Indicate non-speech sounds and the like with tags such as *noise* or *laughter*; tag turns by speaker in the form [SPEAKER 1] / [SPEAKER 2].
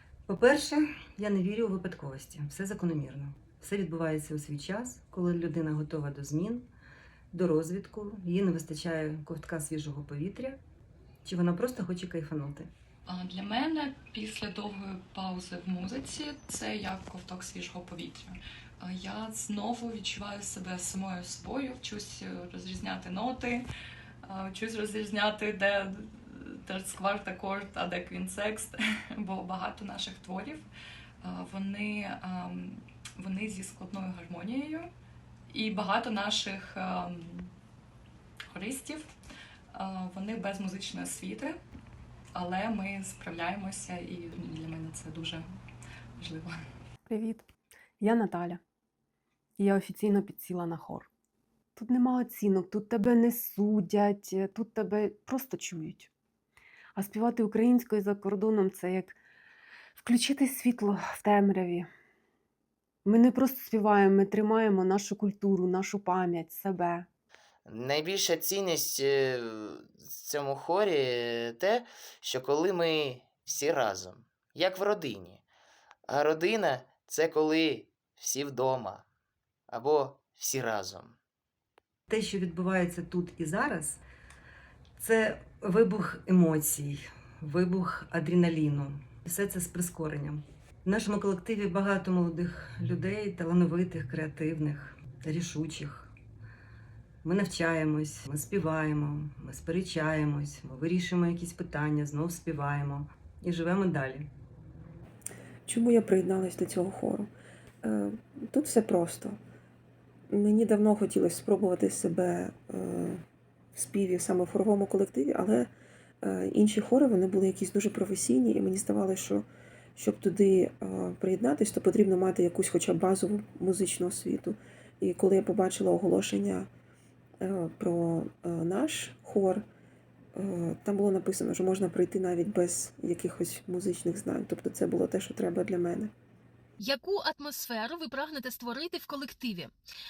[SPEAKER 1] по-перше, я не вірю у випадковості, все закономірно. Все відбувається у свій час, коли людина готова до змін, до розвитку, їй не вистачає ковтка свіжого повітря, чи вона просто хоче кайфанути.
[SPEAKER 2] Для мене після довгої паузи в музиці це як ковток свіжого повітря. Я знову відчуваю себе самою собою, вчусь е, розрізняти ноти, вчусь розрізняти, де терцкварт акорд, а де квінсекст, *laughs* бо багато наших творів вони, вони зі складною гармонією, і багато наших хористів вони без музичної освіти але ми справляємося, і для мене це дуже важливо.
[SPEAKER 3] Привіт, я Наталя. Я офіційно підсіла на хор. Тут нема оцінок, тут тебе не судять, е, тут тебе просто чують. А співати українською за кордоном це як включити світло в темряві. Ми не просто співаємо, ми тримаємо нашу культуру, нашу пам'ять, себе.
[SPEAKER 4] Найбільша цінність е, в цьому хорі е, те, що коли ми всі разом, як в родині. А родина це коли всі вдома або всі разом.
[SPEAKER 1] Те, що відбувається тут і зараз, це вибух емоцій, вибух адреналіну. Все це з прискоренням. В нашому колективі багато молодих людей, талановитих, креативних, рішучих. Ми навчаємось, ми співаємо, ми сперечаємось, ми вирішуємо якісь питання, знов співаємо і живемо далі.
[SPEAKER 5] Чому я приєдналась до цього хору? Е, Тут все просто. Мені давно хотілося спробувати себе е, в співі саме в хоровому колективі, але е, інші хори вони були якісь дуже професійні, і мені здавалося, що щоб туди приєднатись, то потрібно мати якусь хоча б базову музичну освіту. І коли я побачила оголошення е, про е, наш хор, е, там було написано, що можна прийти навіть без якихось музичних знань. Тобто це було те, що треба для мене.
[SPEAKER 6] Яку атмосферу ви прагнете створити в колективі?